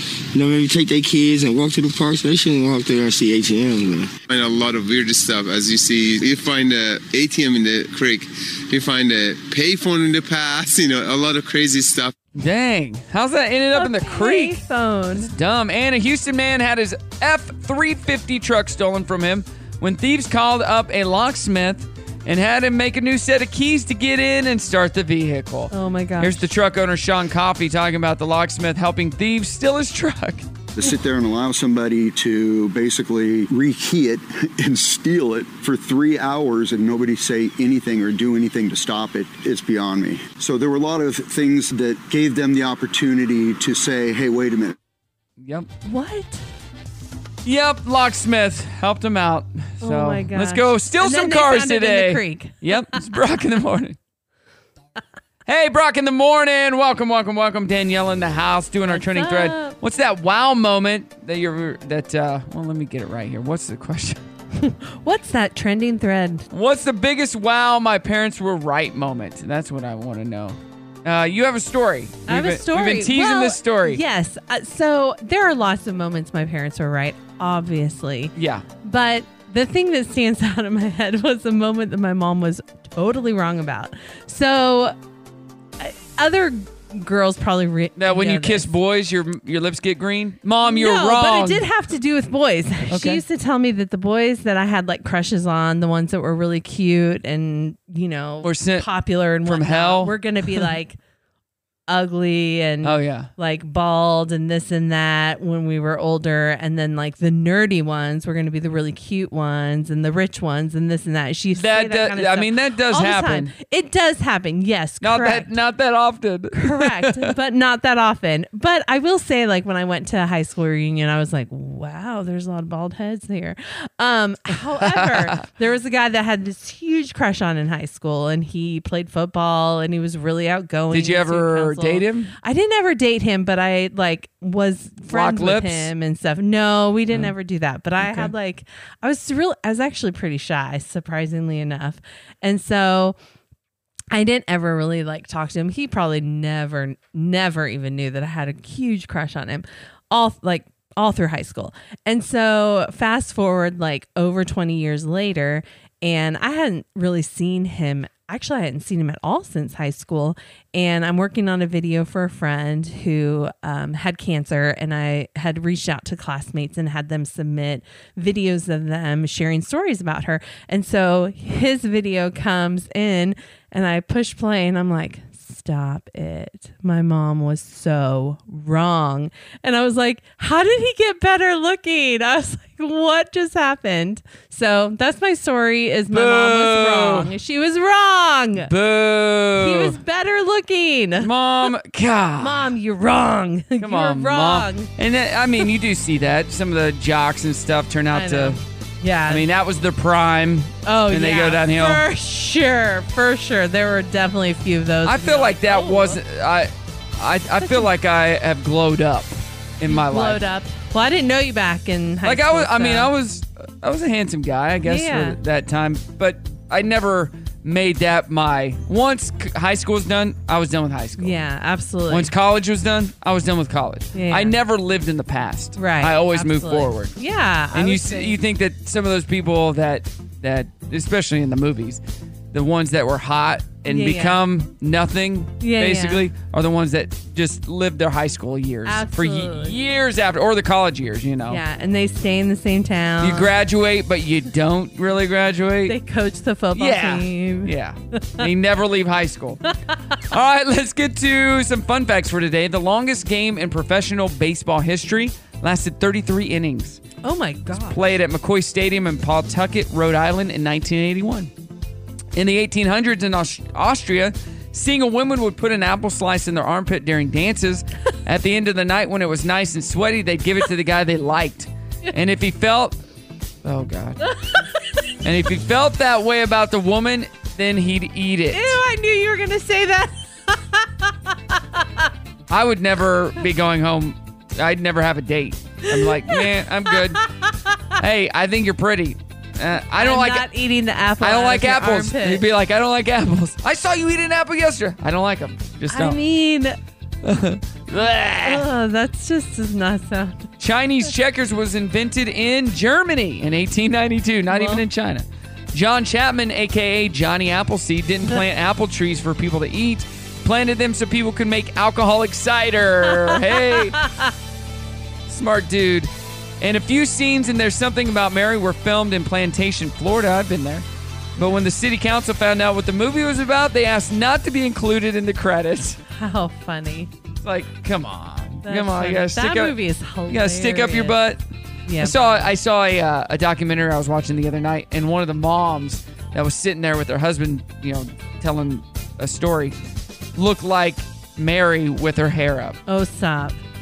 you know, maybe take their kids and walk to the parks. They shouldn't walk there and see ATMs, man. find a lot of weird stuff. As you see, you find a ATM in the creek, you find a payphone in the past, you know, a lot of crazy stuff. Dang, how's that ended up in the creek? Phone. Dumb. And a Houston man had his F 350 truck stolen from him when thieves called up a locksmith and had him make a new set of keys to get in and start the vehicle. Oh my gosh. Here's the truck owner, Sean Coffey, talking about the locksmith helping thieves steal his truck. to sit there and allow somebody to basically rekey it and steal it for three hours and nobody say anything or do anything to stop it, it's beyond me. So there were a lot of things that gave them the opportunity to say, hey, wait a minute. Yep. what? Yep, locksmith helped him out. So oh my gosh. let's go steal And then some they cars found it today. In the creek. Yep, it's Brock in the morning. Hey, Brock in the morning. Welcome, welcome, welcome. Danielle in the house doing our What's trending thread. up? What's that wow moment that you're that? uh Well, let me get it right here. What's the question? What's that trending thread? What's the biggest wow my parents were right moment? That's what I want to know. Uh, you have a story. I have We've a been- story. We've been teasing Well, this story. Yes. Uh, so there are lots of moments my parents were right, obviously. Yeah. But the thing that stands out in my head was the moment that my mom was totally wrong about. So uh, other girls probably re- Now, when know you kiss this. boys, your your lips get green. Mom, you're no, wrong. But it did have to do with boys. Okay. She used to tell me that the boys that I had like crushes on, the ones that were really cute and you know Were sent popular and from whatnot, hell? were gonna be like ugly and oh yeah. like bald and this and that when we were older and then like the nerdy ones were going to be the really cute ones and the rich ones and this and that she used to say That, that, do- kind of I stuff mean, that does all the happen. time. it does happen yes Not correct that not that often. correct but not that often but i will say like when i went to a high school reunion i was like wow there's a lot of bald heads here um however there was a guy that had this huge crush on in high school and he played football and he was really outgoing Did you and student ever council. date him? I didn't ever date him, but I like was friends with lips? Mm. him and stuff. No, we didn't ever do that. But I Okay. had like I was real I was actually pretty shy, surprisingly enough. And so I didn't ever really like talk to him. He probably never never even knew that I had a huge crush on him. All like all through high school. And so fast forward like over 20 years later and I hadn't really seen him actually I hadn't seen him at all since high school and I'm working on a video for a friend who um, had cancer and I had reached out to classmates and had them submit videos of them sharing stories about her and so his video comes in and I push play and I'm like stop it my mom was so wrong and I was like how did he get better looking I was like what just happened so that's my story is my mom was Boo. wrong she was wrong Boo. Uh, he was better looking. Mom, God. Mom, you're wrong. Come you're on, wrong. Mom. And that, I mean, you do see that some of the jocks and stuff turn I out to. know. Yeah. I mean, that was their prime. oh, and they yeah. go downhill. For sure. For sure. There were definitely a few of those. I And feel you're like that oh, wasn't. I, I, I feel like I have glowed up in my life. Blowed up. Well, I didn't know you back in high Like school. I was. I mean, so- I was. I was a handsome guy, I guess, Yeah. for that time. But I never made that my. Once c- high school was done, I was done with high school. Yeah, absolutely. Once college was done, I was done with college. Yeah. I never lived in the past. right. I always move absolutely. forward. Yeah. I and you would s- say- you think that some of those people that that especially in the movies the ones that were hot and Yeah, yeah. become nothing Yeah, yeah. basically are the ones that just lived their high school years for ye- Absolutely. years after or the college years, you know. Yeah, and they stay in the same town. You graduate, but you don't really graduate. Uh, They coach the football Yeah. team. Yeah. they never leave high school. All right, let's get to some fun facts for today. The longest game in professional baseball history lasted 33 innings. Oh my god. Played at McCoy Stadium in Pawtucket, Rhode Island in 1981. In the 1800s in Aus- Austria, single women would put an apple slice in their armpit during dances. At the end of the night, when it was nice and sweaty, they'd give it to the guy they liked. And if he felt, oh God. and if he felt that way about the woman, then he'd eat it. Ew, I knew you were gonna say that. I would never be going home. I'd never have a date. I'm like, man, I'm good. hey, I think you're pretty. Uh, I don't I'm like not eating the apple. I out don't of like your apples. armpit. He'd be like, I don't like apples. I saw you eat an apple yesterday. I don't like them. Just I don't. mean, ugh, that's just does not sound. Chinese checkers was invented in Germany in 1892, not even in China. John Chapman, aka Johnny Appleseed, didn't plant apple trees for people to eat, planted them so people could make alcoholic cider. hey, smart dude. And a few scenes in There's Something About Mary were filmed in Plantation, Florida. I've been there. But when the city council found out what the movie was about, they asked not to be included in the credits. How funny. It's like, come on. That's come on, funny. you gotta That stick up. movie is You gotta stick up your butt. Yeah. I saw I saw a, uh, a documentary I was watching the other night, and one of the moms that was sitting there with her husband, you know, telling a story, looked like Mary with her hair up. Oh, stop.